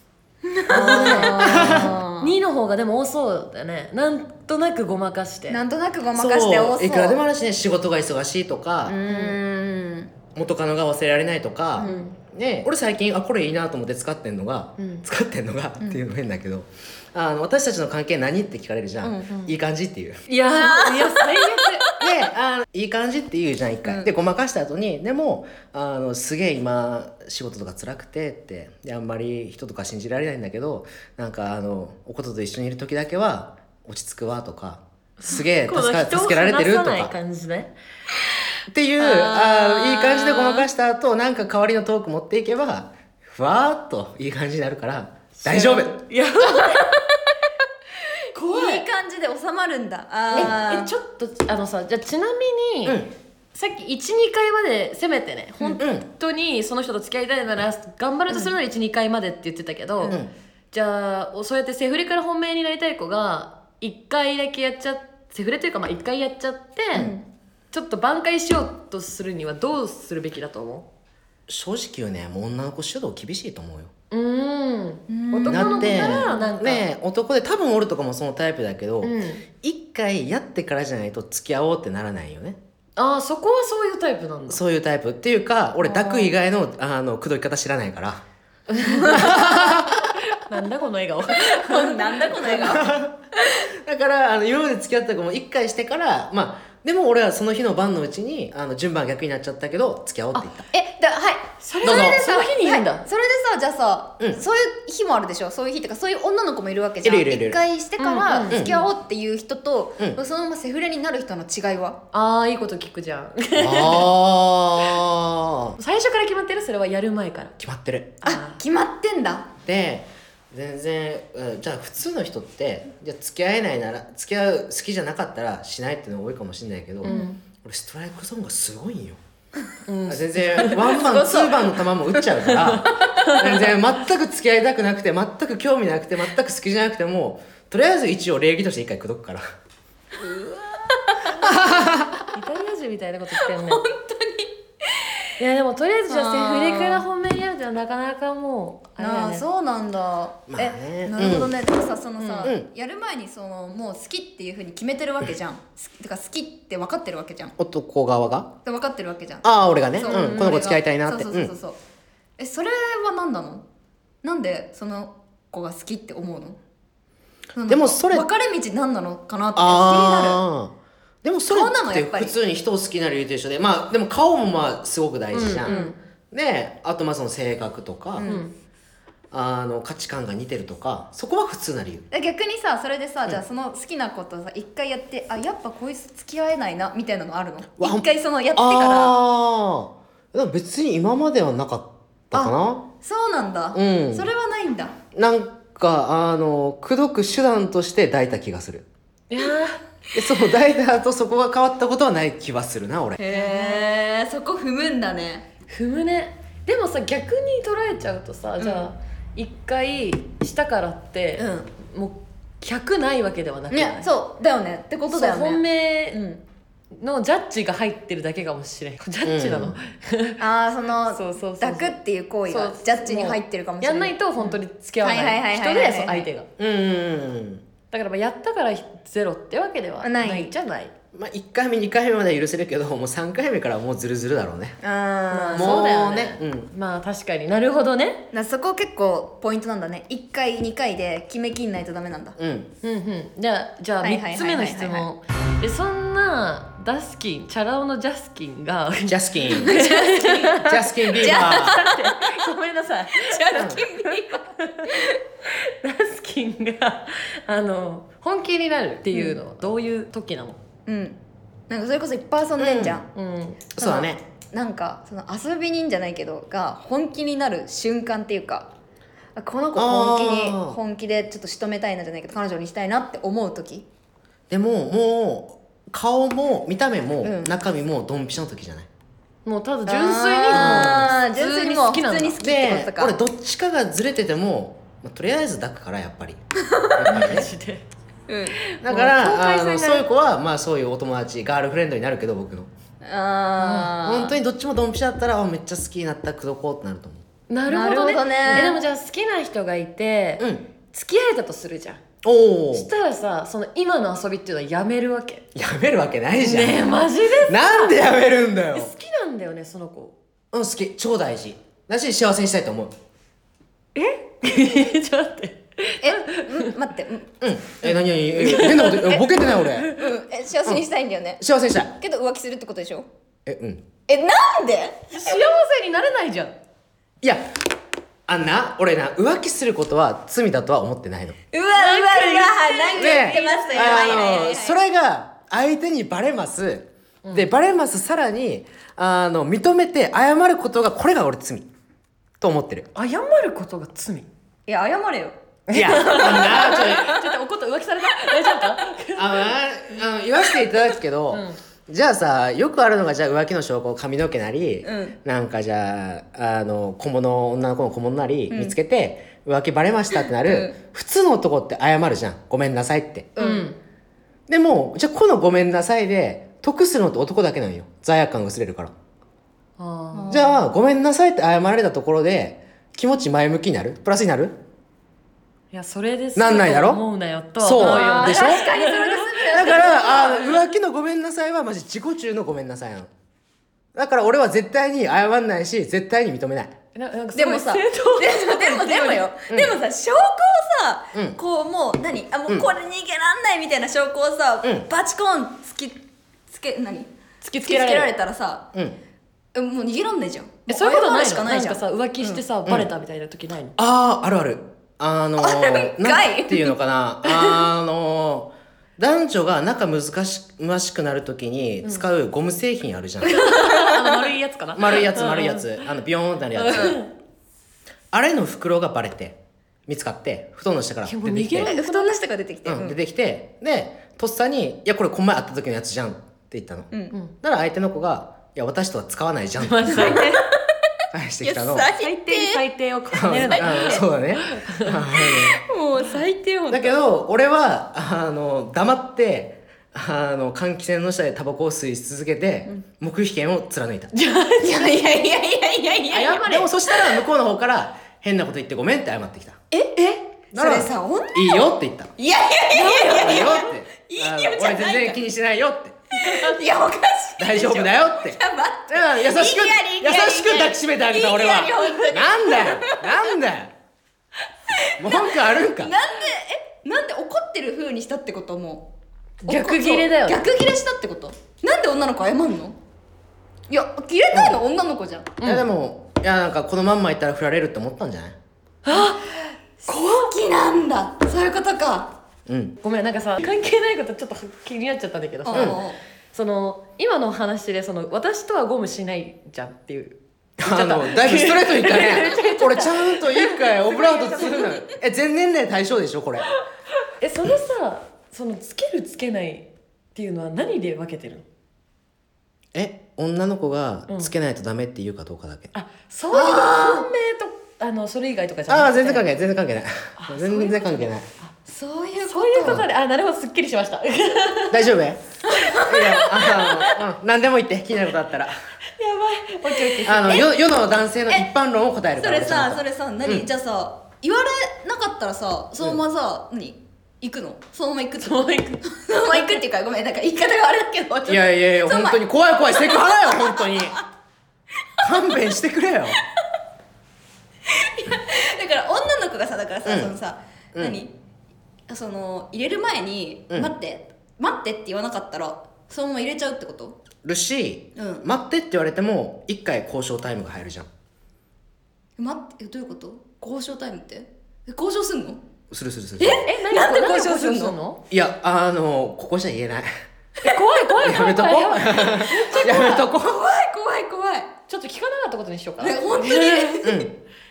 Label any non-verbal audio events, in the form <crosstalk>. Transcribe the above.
あ2の方がでも多そうだよねなんとなくごまかしてー <laughs> なんとなくごまかして多そういくらでもあるしね仕事が忙しいとか、うーん元カノが忘れられないとか、うね、俺最近あこれいいなと思って使ってんのが、うん使ってんのがっていうの変だけど、あの私たちの関係何って聞かれるじゃん、うんいい感じっていう。いやーいや最悪であのいい感じって言うじゃん一回、でごまかした後にでもあのすげえ今仕事とか辛くてってであんまり人とか信じられないんだけどなんかあのおことと一緒にいる時だけは落ち着くわとかすげえ助か助けられてるとこの人を離さないか感じねっていうあーあーいい感じでごまかした後なんか代わりのトーク持っていけばふわーっといい感じになるから大丈夫いやいい感じで収まるんだあえーえちょっとあのさじゃあちなみに、うんさっき12回までせめてね本当にその人と付き合いたいなら頑張るとするなら12回までって言ってたけど、んじゃあそうやってセフレから本命になりたい子が1回だけやっちゃセフレというかまあ1回やっちゃって、ちょっと挽回しようとするにはどうするべきだと思正直言うねもう女の子主導厳しいと思うよううーんう男だのっ子かてらなんかねえ男で多分俺とかもそのタイプだけど、うん、一回やってからじゃないと付き合おうってならないよねああそこはそういうタイプなんだそういうタイプっていうか俺抱く以外のあの口説き方知らないから <laughs> なんだこの笑顔なんだこの笑顔だからあの今まで付き合った子も一回してからまあでも俺はその日の晩のうちにあの順番逆になっちゃったけど付き合おうって言った <laughs> えだはい <laughs> それどうぞでさその日に言うんだ、はいそれでさじゃあさ、うんそういう日もあるでしょそういう日ってかそういう女の子もいるわけじゃんいるいるいる一回してかうんうらん付き合おうっていう人と、うんそのままセフレになる人の違いは、ああいいこと聞くじゃんあー最初から決まってるそれはやる前から決まってるあ決まってんだで全然、うんじゃあ普通の人ってじゃあ付き合えないなら付き合う好きじゃなかったらしないっていうのが多いかもしれないけど、ん俺ストライクゾーンがすごいんようんあ全然ワ <laughs> ンバンツーバンの球も打っちゃうから全然全く付き合いたくなくて全く興味なくて全く好きじゃなくてもとりあえず一応礼儀として一回口説くからイタリア人みたいなこと言ってんね本当にいやでもとりあえずじゃああセーフレから本命になるってのはなかなかもうあれだよああねそうなんだ、まあねえなるほどね、でもさそのさ、うんやる前にそのもう好きっていうふうに決めてるわけじゃんすてか好きって分かってるわけじゃん男側がで分かってるわけじゃんああ俺がね、そううん、この子付き合いたいなってそううそうそうんそう、えそれは何なのなんでその子が好きって思うのそのでもそれ分かれ道何なのかなって気になるああでもそれ顔なのってやっぱ普り通に人を好きになる理由と一緒でまあでも顔もまあすごく大事じゃん、うんうんであとまあその性格とか、んあの価値観が似てるとかそこは普通な理由え逆にさそれでさ、じゃあその好きなことをさ一回やってあやっぱこいつ付き合えないなみたいなのあるのわ一回そのやってからああでも別に今まではなかったかなそうなんだ、うんそれはないんだなんかあの口説く手段として抱いた気がするいやでそう抱いた後そこが変わったことはない気はするな俺へえそこ踏むんだねー踏むねでもさ逆に捉えちゃうとさ、じゃあ一回したからって、もう100ないわけではなくないねそうだよねってことだよそう本ね命のジャッジが入ってるだけかもしれん <laughs> ジャッジなの、うんああそのそうそうそうそう抱くっていう行為がそうジャッジに入ってるかもしれやないんないと本当に付き合わはいはないはいいは人いはいでそう相手がうんだからまあやったからゼロってわけではないないじゃないまあ、1回目2回目までは許せるけどもう3回目からはもうズルズルだろうねあーもそうだよねねうんまあ確かになるほどねなそこ結構ポイントなんだね1回2回で決めきんないとダメなんだうんうんうんじゃあじゃあはいはいはいはいはい3つ目の質問えそんなダスキンチャラ男のジャスキン <laughs> がジャスキンジャスキンビーバーごめんなさいダスキンがあの本気になるっていうのはどういう時なのうんなんかそれこそいっぱい遊んでんじゃん、うんそうだねなんかその遊び人じゃないけどが本気になる瞬間っていうかあこの子本気にあー本気でちょっと仕留めたいなじゃないけど彼女にしたいなって思う時でももう顔も見た目もうん中身もドンピシャの時じゃない、もうただあー純粋にもう普通に好きなんだ純粋にもう普通に好きってことでか俺どっちかがずれてても、まあとりあえず抱くからやっぱりやっぱりねマジでうんだからあもう境界線がのそういう子はまあそういうお友達ガールフレンドになるけど僕のあー本当にどっちもドンピシャだったらあめっちゃ好きになった口説こうってなると思なるほどねなるほどねえでもじゃあ好きな人がいて、ううん付き合えたとするじゃんおおしたらさその今の遊びっていうのはやめるわけねやめるわけないじゃん、えマジでなんでやめるんだよ好きなんだよねその子うん好き超大事だし幸せにしたいと思うちょっと待ってえうん待ってうんうんえ何何え変なことえボケてない <laughs> 俺うんえ幸せにしたいんだよね、幸せにしたいけど浮気するってことでしょえうんえなんで幸せになれないじゃんいやあんな俺な浮気することは罪だとは思ってないのうわうわうわなんか言ってますでよ、はいはいはあいはのいそれが相手にバレます、でバレますさらにあの認めて謝ることがこれが俺罪と思ってる謝ることが罪ちいや謝れよいやあのなちょっょとっと怒った浮気された大丈夫かあのなあの言わせていただくけど、じゃあさよくあるのがじゃあ浮気の証拠髪の毛なり、うんなんかじゃああの小物女の子の小物なり見つけて、浮気バレましたってなる、普通の男って謝るじゃんごめんなさいってうんでもじゃあこの「ごめんなさい」で得するのって男だけなんよ罪悪感が薄れるからあじゃあ「ごめんなさい」って謝られたところで気持ち前向きになるプラスになるーいやそれですなんないやろ思うなよとはそう思よでしょ確かにそれが全てだからあの浮気の「ごめんなさい」はマジ自己中の「ごめんなさい」なのだから俺は絶対に謝んないし絶対に認めないななんかすでごもいさ正で当もでもでもよ、でもさ証拠をさ、うんこうもう何あもううんこれ逃げらんないみたいな証拠をさ、うんバチコーン突きつけ何突突ききつつけけられらるれたらさうんえもう逃げらんないじゃんえそういうことない謝るしかのなないんじゃかんさ浮気してさ、バレたみたいな時ないのあああるあるあ <laughs> のあるんー、かいなんていうのかなあのー、男女が仲難しむしくなるときに使うゴム製品あるじゃん、あの丸いやつかな丸いやつ丸いやつあのビヨーンってなるやつあれの袋がバレて見つかって布団の下からいや出もうてき逃げらてれえ布団の下から出てきて、う、うんん出てきてでとっさに「いやこれこの前会った時のやつじゃん」って言ったの、うんなら相手の子が「いや私とは使わないじゃん」ってマジ最低返していやきたの最最低に低最低を重うんねるのうんそうだねもう最低だけど俺はあの黙ってあの換気扇の下でタバコを吸い続けて、黙秘権を貫いたいやいやいやいやいやいやいや謝れでもそしたら向こうの方から変なこと言ってごめんって謝ってきたええだそかられさ女いいよって言ったいやいやいやいやいいよっていいよあのじゃないから俺全然気にしてないよっていやおかしい大丈夫だよってやばっうん優しくいいやりいいや優りしく抱きしめてあげた俺はいいやり本当になんだよなんだよ文句あるんかなんでえなんで怒ってる風にしたってことも逆ギレだよねそう逆ギレしたってことなんで女の子謝んのいやギレたいの女の子じゃんいやでもいやなんかこのまんまいったら振られるって思ったんじゃない好きなんだそういうことかうんごめんなんかさ関係ないことちょっと気になっちゃったんだけどさ、うんその今のお話でその私とはゴムしないじゃんっていうあのだいぶストレートにいったね俺ちゃんと一回オブラート包むのよえ全年齢対象でしょこれえそれさそのつけるつけないっていうのは何で分けてるのえ女の子がつけないとダメって言うかどうかだけ、あそういう本命とあのそれ以外とかじゃあなあくて全然関係ない全然関係ない全然関係ないそういうことそういうことであなるほどすっきりしましたい <laughs> や大丈夫 <laughs> いやあの、うん、何でも言って気になることあったらばいオッケーオッケーあの世世の男性の一般論を答えるかそられさ俺ちゃんとそれさ何、うんじゃあさ言われなかったらさそのままさ、何行くのそのまま行くそのまま行く <laughs> そのまま行くっていうかごめんなんか言い方が悪いけどちょっといやいやいやその本ま当に怖い怖いセクハ <laughs> ラよ本当に勘弁してくれ <laughs> だよから女の子がさだからさ、うんそのさ、うん何その入れる前に「うん待って待って」って言わなかったらそのまま入れちゃうってことるし、うん待ってって言われても一回交渉タイムが入るじゃん待ってえどういうこと交渉タイムってえ交渉すんのするするするえ何なんで何交渉すんのいやあのここじゃ言えないえ怖い怖い怖いやめとこやばいやめとこ怖い怖い怖いちょっと聞かなかったことにしようかなね本当にう <laughs> ん